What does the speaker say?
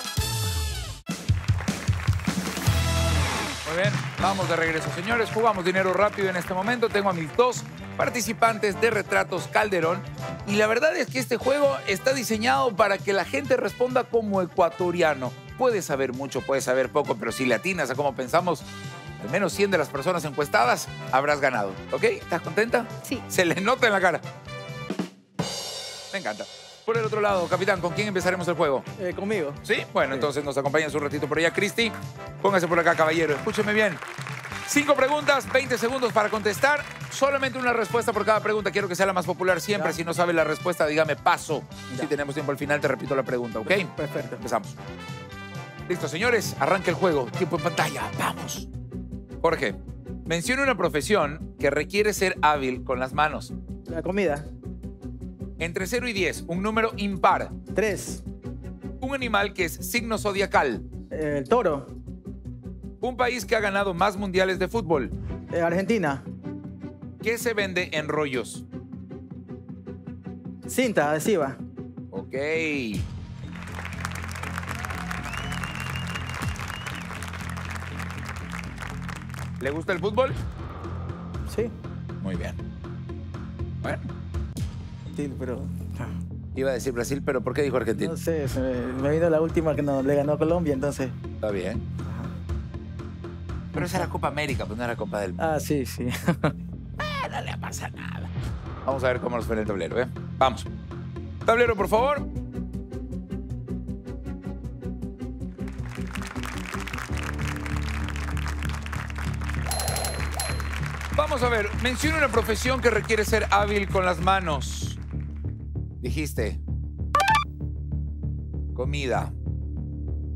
Muy bien, vamos de regreso, señores. Jugamos dinero rápido en este momento. Tengo a mis dos participantes de Retratos Calderón. Y la verdad es que este juego está diseñado para que la gente responda como ecuatoriano. Puedes saber mucho, puedes saber poco, pero si le atinas a cómo pensamos, al menos 100 de las personas encuestadas, habrás ganado. ¿Ok? ¿Estás contenta? Sí. Se le nota en la cara. Me encanta. Por el otro lado, capitán, ¿con quién empezaremos el juego? Eh, conmigo. ¿Sí? Bueno, entonces nos acompañas un ratito por allá, Cristi. Póngase por acá, caballero. Escúcheme bien. Cinco preguntas, 20 segundos para contestar. Solamente una respuesta por cada pregunta. Quiero que sea la más popular siempre. Ya. Si no sabe la respuesta, dígame paso. Ya. Si tenemos tiempo al final, te repito la pregunta, ¿ok? Perfecto. Empezamos. Listo, señores. Arranca el juego. Tiempo en pantalla. Vamos. Jorge, menciona una profesión que requiere ser hábil con las manos. La comida. Entre 0 y 10, un número impar. Tres. Un animal que es signo zodiacal. El toro. Un país que ha ganado más mundiales de fútbol. Eh, Argentina. ¿Qué se vende en rollos? Cinta adhesiva. Ok. ¿Le gusta el fútbol? Sí. Muy bien. Bueno, Sí, pero. iba a decir Brasil, pero ¿por qué dijo Argentina? No sé, me, me vino la última que no, le ganó a Colombia, entonces. Está bien. Pero esa era Copa América, pues no era Copa del Mundo. Ah, sí, sí. No le pasa nada. Vamos a ver cómo nos fue en el tablero, ¿eh? Vamos. Tablero, por favor. Vamos a ver, menciona una profesión que requiere ser hábil con las manos. Dijiste. Comida.